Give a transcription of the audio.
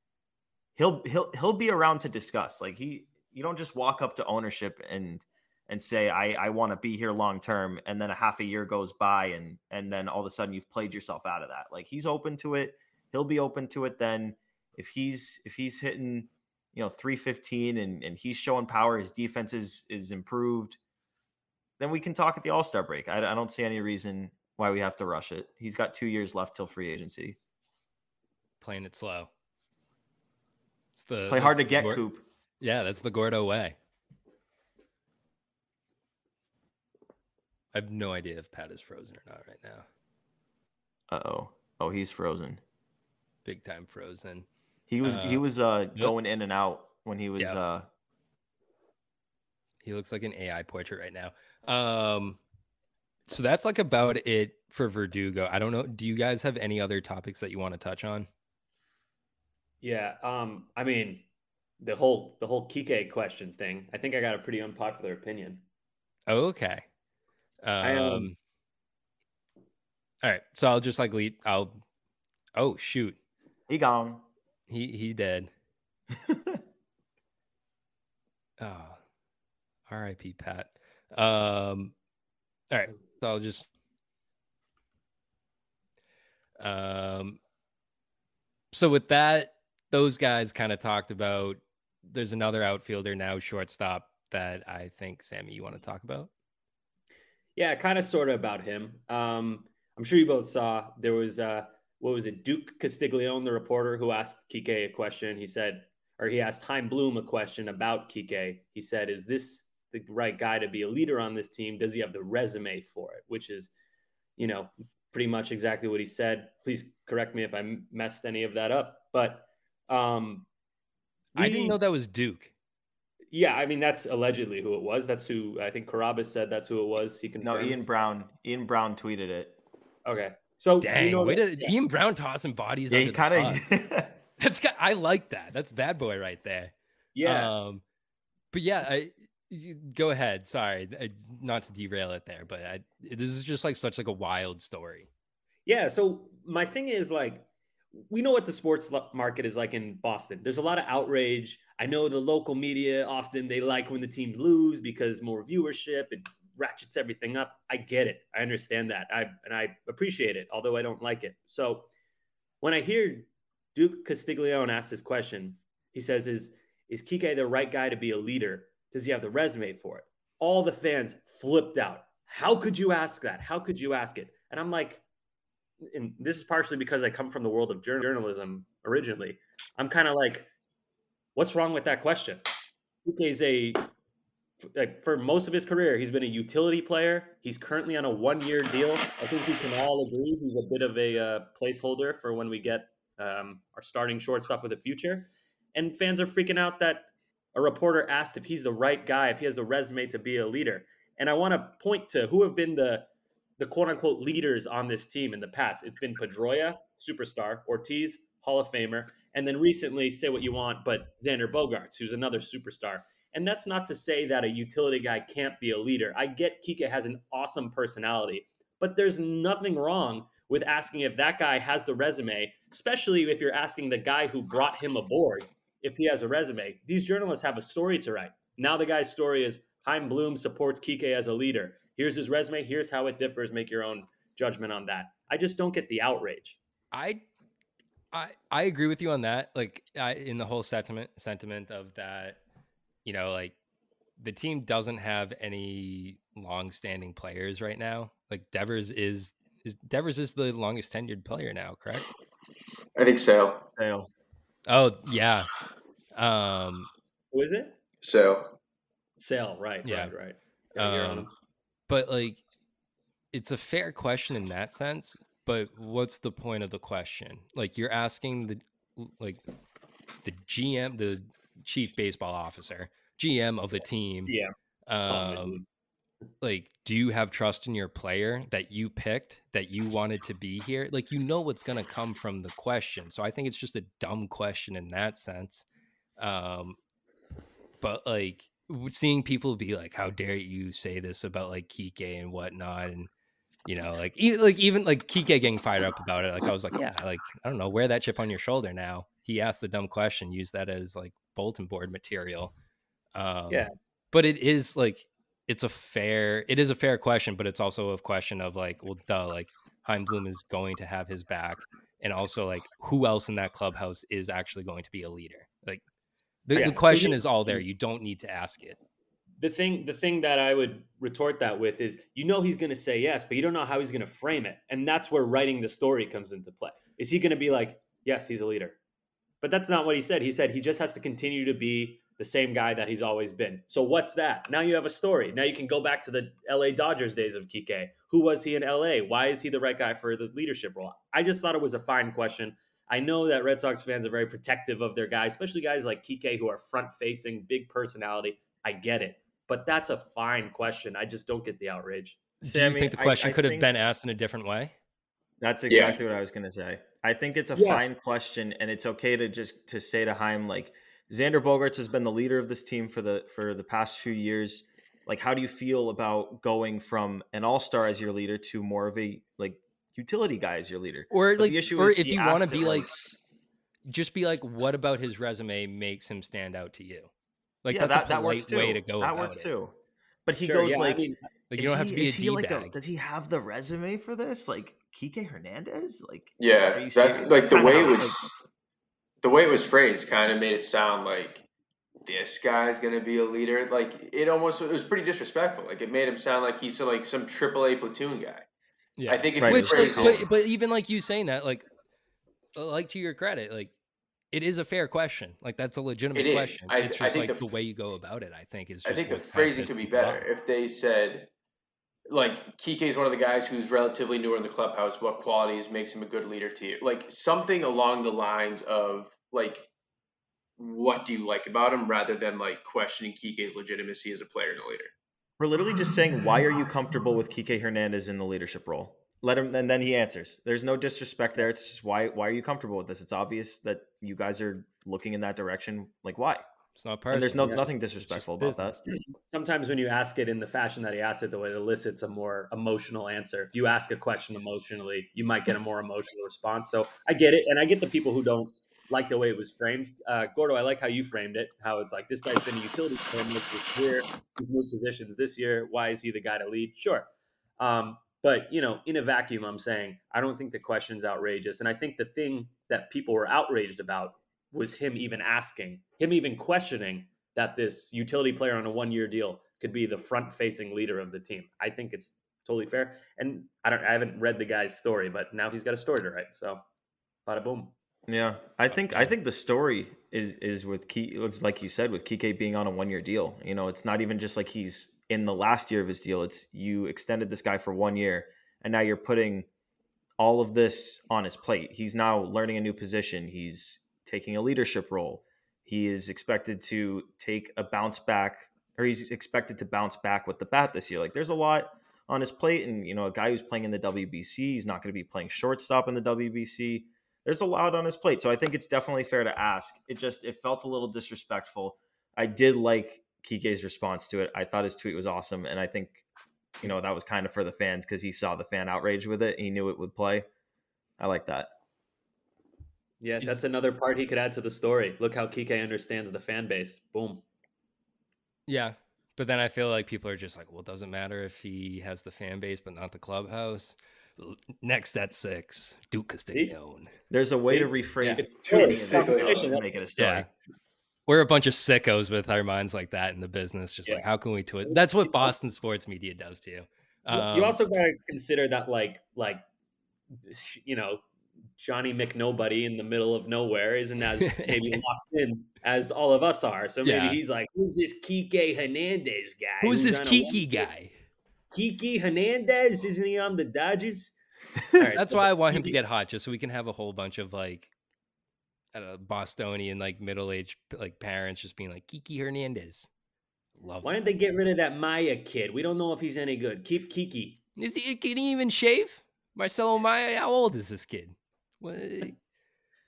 he'll he'll he'll be around to discuss. Like he you don't just walk up to ownership and and say I I want to be here long term and then a half a year goes by and and then all of a sudden you've played yourself out of that. Like he's open to it. He'll be open to it then if he's if he's hitting you know 315 and and he's showing power his defense is is improved then we can talk at the all-star break I, I don't see any reason why we have to rush it he's got two years left till free agency playing it slow it's the play hard to get coop yeah that's the gordo way I have no idea if Pat is frozen or not right now. Uh oh. Oh, he's frozen. Big time frozen. He was uh, he was uh going in and out when he was uh he looks like an AI portrait right now. Um so that's like about it for Verdugo. I don't know. Do you guys have any other topics that you want to touch on? Yeah. Um, I mean, the whole the whole Kike question thing. I think I got a pretty unpopular opinion. Okay. Um, I, um all right. So I'll just like lead I'll oh shoot. He gone. He he dead. oh, R.I.P. Pat. Um, all right, so I'll just um. So with that, those guys kind of talked about. There's another outfielder now, shortstop, that I think Sammy you want to talk about. Yeah, kind of, sort of about him. Um, I'm sure you both saw there was uh what was it, Duke Castiglione, the reporter who asked Kike a question. He said, or he asked Chaim Bloom a question about Kike. He said, Is this the right guy to be a leader on this team? Does he have the resume for it? Which is, you know, pretty much exactly what he said. Please correct me if I messed any of that up. But um, we, I didn't know that was Duke. Yeah, I mean that's allegedly who it was. That's who I think Carrabis said that's who it was. He confirmed. No, Ian Browne. Ian Browne tweeted it. Okay, so Dang, you know, way to, yeah. Ian Browne tossing bodies. Yeah, he kind of. That's I like that. That's bad boy right there. Yeah. Um, but yeah, I, go ahead. Sorry, I, not to derail it there, but I, this is just like such like a wild story. Yeah. So my thing is like, we know what the sports market is like in Boston. There's a lot of outrage. I know the local media often they like when the teams lose because more viewership and ratchets everything up. I get it. I understand that. I and I appreciate it, although I don't like it. So when I hear Duke Castiglione ask this question, he says, "Is is Kike the right guy to be a leader? Does he have the resume for it?" All the fans flipped out. How could you ask that? How could you ask it? And I'm like, and this is partially because I come from the world of journalism originally. I'm kind of like, what's wrong with that question? Is a like for most of his career, he's been a utility player. He's currently on a one-year deal. I think we can all agree he's a bit of a uh, placeholder for when we get um, our starting shortstop of the future. And fans are freaking out that a reporter asked if he's the right guy, if he has a resume to be a leader. And I want to point to who have been the the quote unquote leaders on this team in the past. It's been Pedroia, superstar, Ortiz, Hall of Famer, and then recently, say what you want, but Xander Bogaerts, who's another superstar. And that's not to say that a utility guy can't be a leader. I get Kike has an awesome personality, but there's nothing wrong with asking if that guy has the resume, especially if you're asking the guy who brought him aboard if he has a resume. These journalists have a story to write. Now the guy's story is Chaim Bloom supports Kike as a leader. Here's his resume. Here's how it differs. Make your own judgment on that. I just don't get the outrage. I I I agree with you on that. Like I, in the whole sentiment sentiment of that, you know, like the team doesn't have any long-standing players right now. Like Devers is is Devers is the longest tenured player now, correct? I think so. Sale. Oh yeah. Um Who is it? So Sale. Right. Yeah. Right. Right. Yeah, um, but like it's a fair question in that sense, but what's the point of the question? Like you're asking the like the GM, the chief baseball officer, GM of the team. Yeah. Call him a Um, dude. Like do you have trust in your player that you picked that you wanted to be here? Like you know what's going to come from the question. So i think it's just a dumb question in that sense. Um but like seeing people be like how dare you say this about like kike and whatnot and you know like even like even like kike getting fired up about it like i was like yeah. Like i don't know wear that chip on your shoulder now. He asked the dumb question use that as like bulletin board material. Um Yeah. but it is like it's a fair it is a fair question but it's also a question of like well duh like Chaim Bloom is going to have his back and also like who else in that clubhouse is actually going to be a leader like the, Yeah. the question is all there hmm you don't need to ask it the thing the thing that I would retort that with is you know he's going to say yes, but you don't know how he's going to frame it. And that's where writing the story comes into play. Is he going to be like, "Yes, he's a leader." But that's not what he said. He said he just has to continue to be the same guy that he's always been. So what's that? Now you have a story. Now you can go back to the LA Dodgers days of Kike. Who was he in LA? Why is he the right guy for the leadership role? I just thought it was a fine question. I know that Red Sox fans are very protective of their guys, especially guys like Kike who are front facing, big personality. I get it. But that's a fine question. I just don't get the outrage. do See, I you mean, think the question I could have been asked in a different way That's Yeah. exactly what I was gonna say. I think it's a Yeah. fine question, and it's okay to just to say to Chaim like Xander Bogaerts has been the leader of this team for the for the past few years. Like, how do you feel about going from an all star as your leader to more of a like utility guy as your leader? or But like the issue or is if you want to be like like- just be like what about his resume makes him stand out to you like yeah, that's that, a that works too. way to go that about works it. too. But he Sure, goes yeah, I like, mean, like you don't have he- to be a is he like a, d-bag does he have the resume for this? Like Kike Hernandez? Like, Yeah, that's like the way it out, was. Like- the way it was phrased kind of made it sound like this guy's gonna be a leader. Like it almost it was pretty disrespectful. Like it made him sound like he's like some AAA platoon guy. yeah I think if Right, which it's like, phrase but, but even like you saying that like like to your credit like it is a fair question like that's a legitimate It is. question I- it's I just think like the the, way you go about it i think is just I think the phrasing could be better off. if they said, like Kike is one of the guys who's relatively newer in the clubhouse. What qualities makes him a good leader to you? Like something along the lines of like, what do you like about him, rather than like questioning Kike's legitimacy as a player and a leader. We're literally just saying, why are you comfortable with Kike Hernandez in the leadership role? Let him, and then he answers. There's no disrespect there. It's just why why are you comfortable with this? It's obvious that you guys are looking in that direction. Like why? It's not personal And there's no it's nothing just- it's just disrespectful about that. sometimes when you ask it in the fashion that he asked it, though, it elicits a more emotional answer. If you ask a question emotionally, you might get a more emotional response. So I get it, and I get the people who don't like the way it was framed. Uh, Gordo, I like how you framed it. How it's like this guy's been a utility player most of his career. He's moved positions this year. Why is he the guy to lead? Sure, um, but you know, in a vacuum, I'm saying I don't think the question's outrageous, and I think the thing that people were outraged about was him even asking, him even questioning that this utility player on a one year deal could be the front facing leader of the team. I think it's totally fair. And I don't I haven't read the guy's story, but now he's got a story to write. So bada boom. Yeah, I think I think the story is is with Key. It's like you said with Kike being on a one year deal. You know, it's not even just like he's in the last year of his deal. It's you extended this guy for one year, and now you're putting all of this on his plate. He's now learning a new position. He's taking a leadership role. He is expected to take a bounce back, or he's expected to bounce back with the bat this year. Like there's a lot on his plate, and you know, a guy who's playing in the WBC, he's not going to be playing shortstop in the WBC there's a lot on his plate. So I think it's definitely fair to ask. It just it felt a little disrespectful. I did like Kike's response to it. I thought his tweet was awesome, and I think you know that was kind of for the fans because he saw the fan outrage with it. He knew it would play. I like that. Yeah, that's another part he could add to the story. Look how Kike understands the fan base. Boom. Yeah, But then I feel like people are just like, well, it doesn't matter if he has the fan base but not the clubhouse. Next at six, Duke Castiglione. There's a way to Yeah, rephrase it's too many it's of to make it a story. Yeah. We're a bunch of sickos with our minds like that in the business. Just like, how can we twist? That's what It's also- Boston sports media does to you. You- Um, you also got to consider that, like, like, you know, Johnny McNobody in the middle of nowhere isn't as maybe locked in as all of us are. So maybe Yeah. he's like, "Who's this Kike Hernandez guy? who's this Kiki guy? Kiki Hernandez? Isn't he on the Dodgers?" Right, That's so why I want him to get hot, just so we can have a whole bunch of like, I don't know, Bostonian like middle aged like parents just being like Kiki Hernandez. Love. Why didn't they get rid of that Mayer kid? We don't know if he's any good. Keep Kiki. Is he? Can he even shave? Marcelo Mayer. How old is this kid? What,